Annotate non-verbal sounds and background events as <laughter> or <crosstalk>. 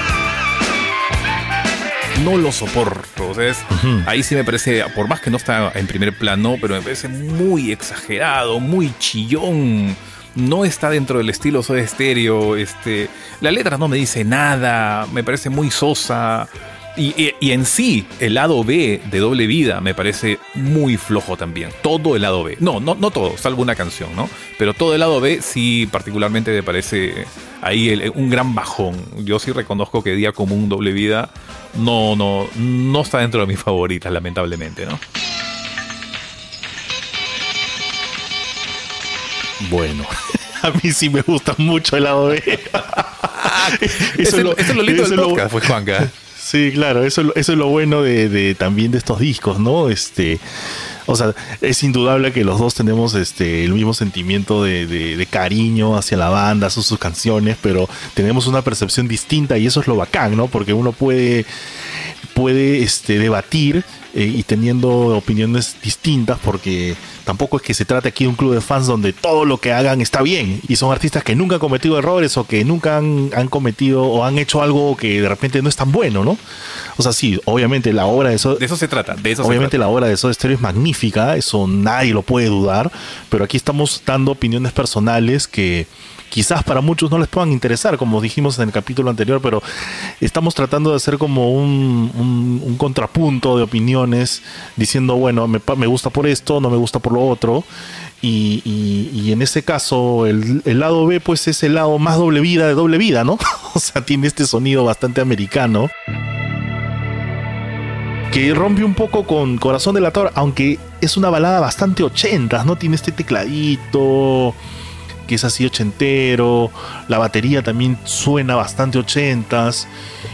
no lo soporto. ahí sí me parece, por más que no está en primer plano, pero me parece muy exagerado, muy chillón no está dentro del estilo Soda Stereo. Este, la letra no me dice nada, me parece muy sosa. Y, en sí, el lado B de Doble Vida me parece muy flojo también. Todo el lado B. No, no, no todo, salvo una canción, ¿no? Pero todo el lado B sí particularmente me parece ahí un gran bajón. Yo sí reconozco que Día Común Doble Vida no, no, no está dentro de mis favoritas, lamentablemente, ¿no? Bueno, <laughs> a mí sí me gusta mucho el lado B. <laughs> eso, es lo, lindo del podcast, pues, Juanca. Sí, claro, eso, eso es lo bueno de, también de estos discos, ¿no? Este, o sea, es indudable que los dos tenemos este, el mismo sentimiento de, cariño hacia la banda, sus canciones, pero tenemos una percepción distinta y eso es lo bacán, ¿no? Porque uno puede, puede este, debatir eh, y teniendo opiniones distintas porque tampoco es que se trate aquí de un club de fans donde todo lo que hagan está bien y son artistas que nunca han cometido errores o que nunca han, cometido o han hecho algo que de repente no es tan bueno, ¿no? O sea, sí, obviamente la obra de eso... De eso se trata, de eso Obviamente la obra de Soda Stereo es magnífica, eso nadie lo puede dudar, pero aquí estamos dando opiniones personales que quizás para muchos no les puedan interesar, como dijimos en el capítulo anterior, pero estamos tratando de hacer como un, contrapunto de opiniones, diciendo, bueno, me, me, gusta por esto, no me gusta por lo otro. Y, en ese caso, el, lado B, pues es el lado más doble vida de doble vida, ¿no? <laughs> o sea, tiene este sonido bastante americano. Que rompe un poco con Corazón de la Torre, aunque es una balada bastante ochentas, ¿no? Tiene este tecladito que es así ochentero, la batería también suena bastante ochentas.